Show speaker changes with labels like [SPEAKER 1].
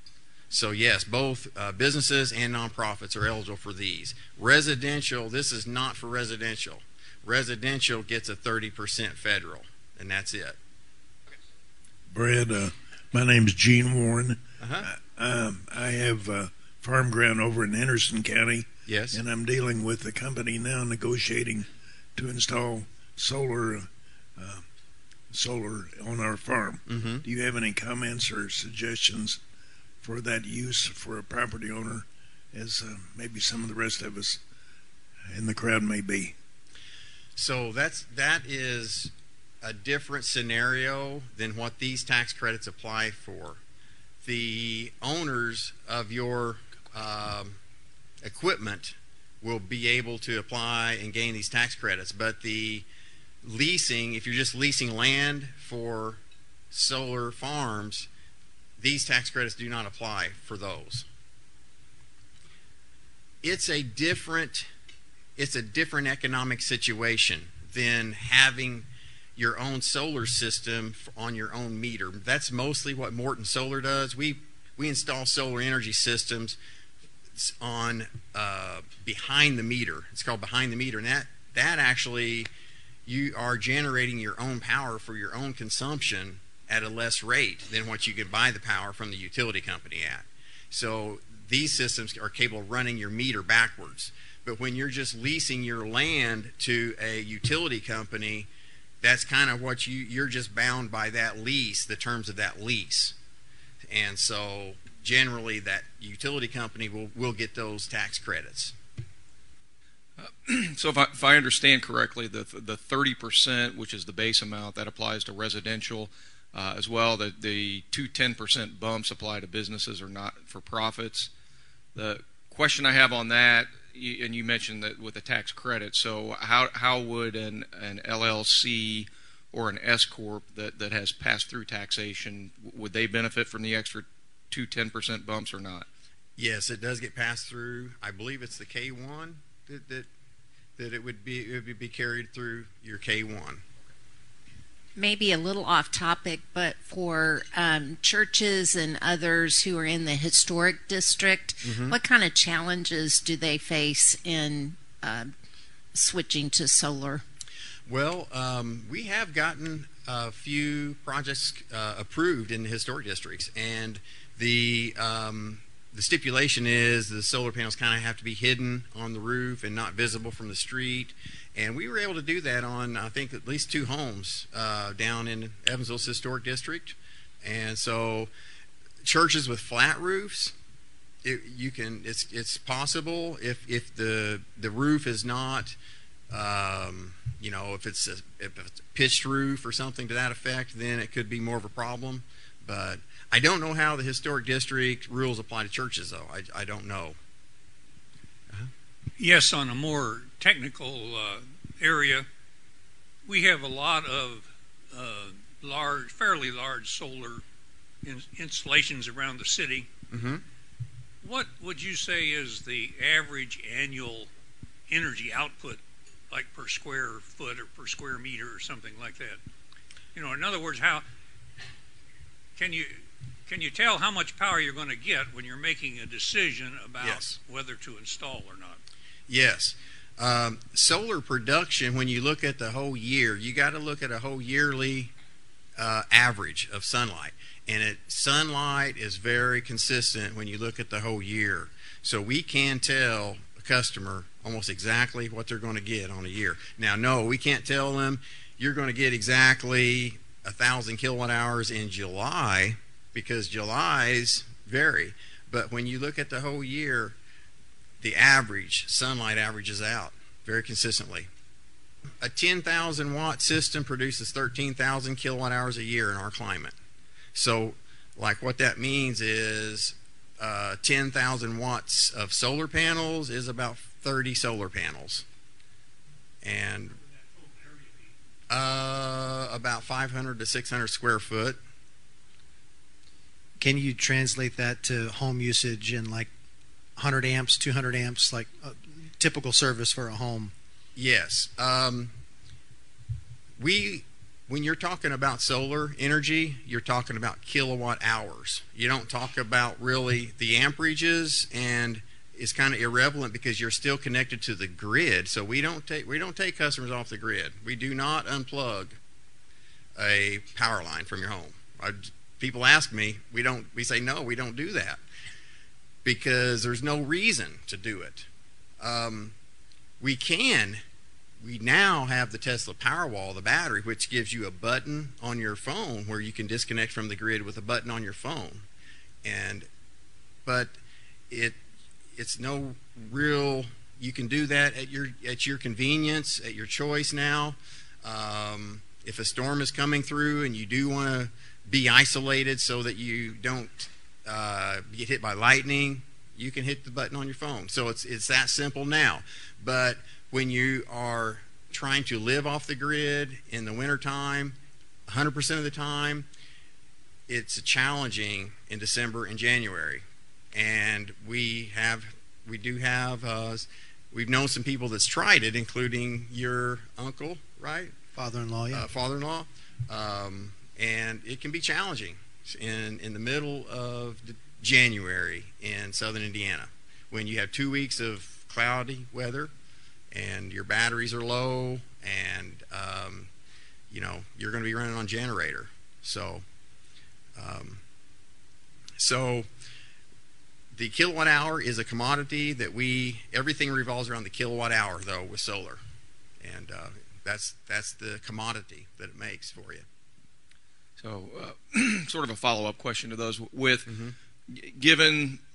[SPEAKER 1] So yes, both uh, businesses and nonprofits are eligible for these. Residential, this is not for residential. Residential gets a 30% federal, and that's it.
[SPEAKER 2] Brad, uh, my name's Gene Warren.
[SPEAKER 1] Uh-huh.
[SPEAKER 2] Um, I have uh, farm ground over in Henderson County,
[SPEAKER 1] Yes.
[SPEAKER 2] and I'm dealing with a company now negotiating to install solar uh, solar on our farm.
[SPEAKER 1] Mm-hmm.
[SPEAKER 2] Do you have any comments or suggestions for that use for a property owner, as uh, maybe some of the rest of us in the crowd may be?
[SPEAKER 1] So that's that is a different scenario than what these tax credits apply for. The owners of your um, equipment will be able to apply and gain these tax credits, but the leasing, if you're just leasing land for solar farms, these tax credits do not apply for those. It's a different it's a different economic situation than having your own solar system on your own meter. That's mostly what Morton Solar does. We we install solar energy systems on uh, behind the meter. It's called behind the meter, and that that actually you are generating your own power for your own consumption at a less rate than what you can buy the power from the utility company at. So these systems are capable of running your meter backwards. But when you're just leasing your land to a utility company, that's kind of what you you're just bound by that lease, the terms of that lease. And so generally that utility company will will get those tax credits.
[SPEAKER 3] So if I, if I understand correctly, the the 30%, which is the base amount, that applies to residential uh, as well. The the two 10% bumps apply to businesses or not for profits. The question I have on that, and you mentioned that with the tax credit. So how how would an an LLC or an S corp that that has passed through taxation would they benefit from the extra two 10% bumps or not?
[SPEAKER 1] Yes, it does get passed through. I believe it's the K1 that that, that it would be it would be carried through your K1.
[SPEAKER 4] Maybe a little off topic, but for um, churches and others who are in the historic district, what kind of challenges do they face in uh, switching to solar?
[SPEAKER 1] Well, um, we have gotten a few projects uh, approved in historic districts, and the um, the stipulation is the solar panels kind of have to be hidden on the roof and not visible from the street. And we were able to do that on, I think, at least two homes uh, down in Evansville's historic district. And so, churches with flat roofs, it, you can. It's it's possible if if the the roof is not um, you know, if it's, a, if it's a pitched roof or something to that effect, then it could be more of a problem. But I don't know how the historic district rules apply to churches, though. I, I don't know.
[SPEAKER 5] Yes, on a more technical uh, area, we have a lot of uh, large, fairly large solar in- installations around the city.
[SPEAKER 1] Mm-hmm.
[SPEAKER 5] What would you say is the average annual energy output, like per square foot or per square meter or something like that? You know, in other words, how can you can you tell how much power you're going to get when you're making a decision about
[SPEAKER 1] Yes.
[SPEAKER 5] whether to install or not?
[SPEAKER 1] Yes. Um, solar production, when you look at the whole year, you got to look at a whole yearly uh, average of sunlight. And it, sunlight is very consistent when you look at the whole year. So we can tell a customer almost exactly what they're going to get on a year. Now, no, we can't tell them you're going to get exactly a thousand kilowatt hours in July because July's vary. But when you look at the whole year, the average sunlight averages out very consistently. A 10,000 watt system produces 13,000 kilowatt hours a year in our climate. So, like what that means is uh, 10,000 watts of solar panels is about 30 solar panels. And uh, about 500 to 600 square foot.
[SPEAKER 6] Can you translate that to home usage in like 100 amps, 200 amps, like a typical service for a home?
[SPEAKER 1] Yes. Um, we, when you're talking about solar energy, you're talking about kilowatt hours. You don't talk about really the amperages, and it's kind of irrelevant because you're still connected to the grid. So we don't take we don't take customers off the grid. We do not unplug a power line from your home. I, people ask me, we don't. We say no, we don't do that because there's no reason to do it. Um, we can. We now have the Tesla Powerwall, the battery, which gives you a button on your phone where you can disconnect from the grid with a button on your phone, and but it it's no real. You can do that at your at your convenience, at your choice now. Um, if a storm is coming through and you do want to be isolated so that you don't uh, get hit by lightning, you can hit the button on your phone. So it's it's that simple now. But when you are trying to live off the grid in the wintertime, 100% of the time, it's challenging in December and January. And we have we do have uh, we've known some people that's tried it, including your uncle, right?
[SPEAKER 6] Father-in-law, yeah.
[SPEAKER 1] uh, father-in-law, um, and it can be challenging in in the middle of January in southern Indiana when you have two weeks of cloudy weather and your batteries are low and um, you know you're going to be running on generator. So, um, so the kilowatt hour is a commodity that we everything revolves around the kilowatt hour though with solar, and uh, that's that's the commodity that it makes for you.
[SPEAKER 3] So, uh, sort of a follow up question to those with
[SPEAKER 1] Mhm.
[SPEAKER 3] g- given